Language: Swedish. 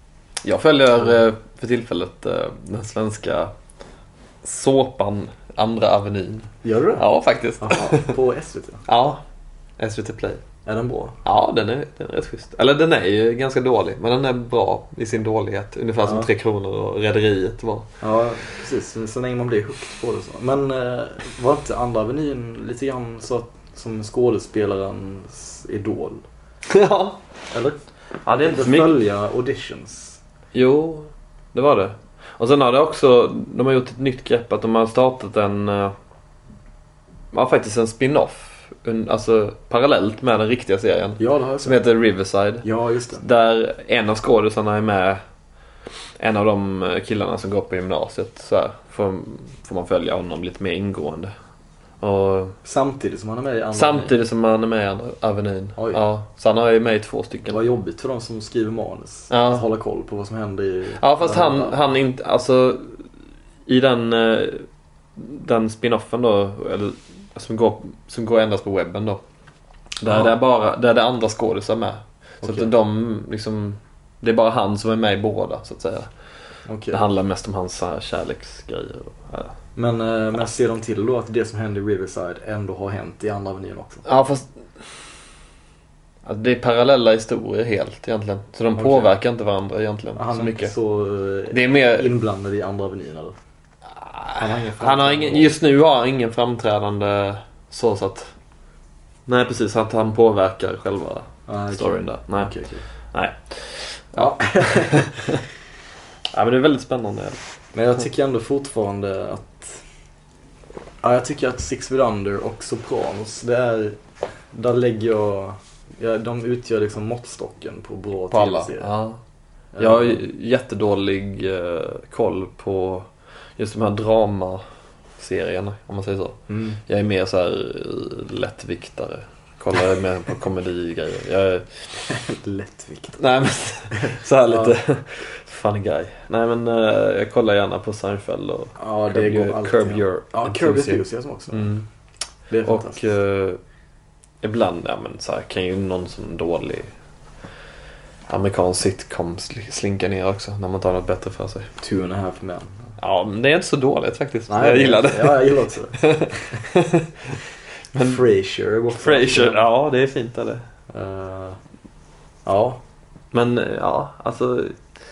Jag följer eh, för tillfället eh, den svenska såpan Andra Avenyn. Gör du det? Ja, faktiskt. Jaha, på SVT. Ja. SVT Play. Är den bra? Ja, den är, den är rätt schysst. Eller den är ju ganska dålig, men den är bra i sin dålighet. Ungefär som Ja. Tre Kronor och Rederiet var. Ja, precis. Men Så länge man blir hooked på det så. Men eh, var inte Andra Avenyn lite grann så att, som skådespelarens idol? ja. Eller? ja, det är Inte följa auditions. Jo, det var det. Och sen har det också, de har gjort ett nytt grepp att de har startat en, eh, ja faktiskt en spin-off. En, alltså parallellt med den riktiga serien. Ja, det har jag Som heter Riverside. Ja, just det. Där en av skådisarna är med, en av de eh, killarna som går på gymnasiet. Så här, får, får man följa honom lite mer ingående. Och, Samtidigt som han är med i Andra Avenyn. samtidigt som han är med i Andra Avenyn. Oj. Ja, så han har ju med i två Det stycken. var jobbigt för de som skriver manus. Ja. Att hålla koll på vad som händer i... Ja fast han, han inte, alltså i den eh, den spinoffen då, eller, som, går, som går endast på webben då. Där, Ja. det, är bara, där det är andra skådisar med. Så Okej. att de liksom, det är bara han som är med i båda så att säga. Okej. Det handlar mest om hans så här, kärleksgrejer. och- ja. Men, eh, men ser de till då att det som hände i Riverside ändå har hänt i Andra Avenyn också? Ja fast alltså, det är parallella historier helt egentligen. Så de Okej. påverkar inte varandra egentligen Han så är inte mycket. så eh, Det är mer... Ah, inblandad i Andra Avenyn eller? Han har ingen Han har ingen, just nu har han ingen framträdande så så att... Nej precis, att han påverkar själva Ah, okej. storyn där. Nej. Okej, okej. Nej. Ja. Ja, men det är väldigt spännande. Men jag tycker ändå fortfarande att... Ja, jag tycker att Six Feet Under och Sopranos, det är... Där lägger jag... Ja, de utgör liksom måttstocken på bra På alla. tv-serier. Ja. Eh, Jag har ju jättedålig eh, koll på just de här dramaserierna om man säger så. Mm. Jag är mer så här eh, lättviktare. Kollar mer på komedigrejer. Jag är, Lättvikt. nej men så här lite funny guy. Nej men eh, jag kollar gärna på Seinfeld och Ja, det Curb går Your, alltid. Curb Your Ja, Curb Your Enthusiasm. Enthusiasm också. Mm. Det är Och fantastiskt. eh, ibland ja, men, så här, kan ju någon som dålig amerikansk sitcom sl- slinka ner också när man tar något bättre för sig. Two and a half men. Ja, men det är inte så dåligt faktiskt. jag gillar det. Ja, jag gillar också det. Men- Frasier är också- Frasier, ja det är fint är det. Eh, ja, Men eh, ja, alltså.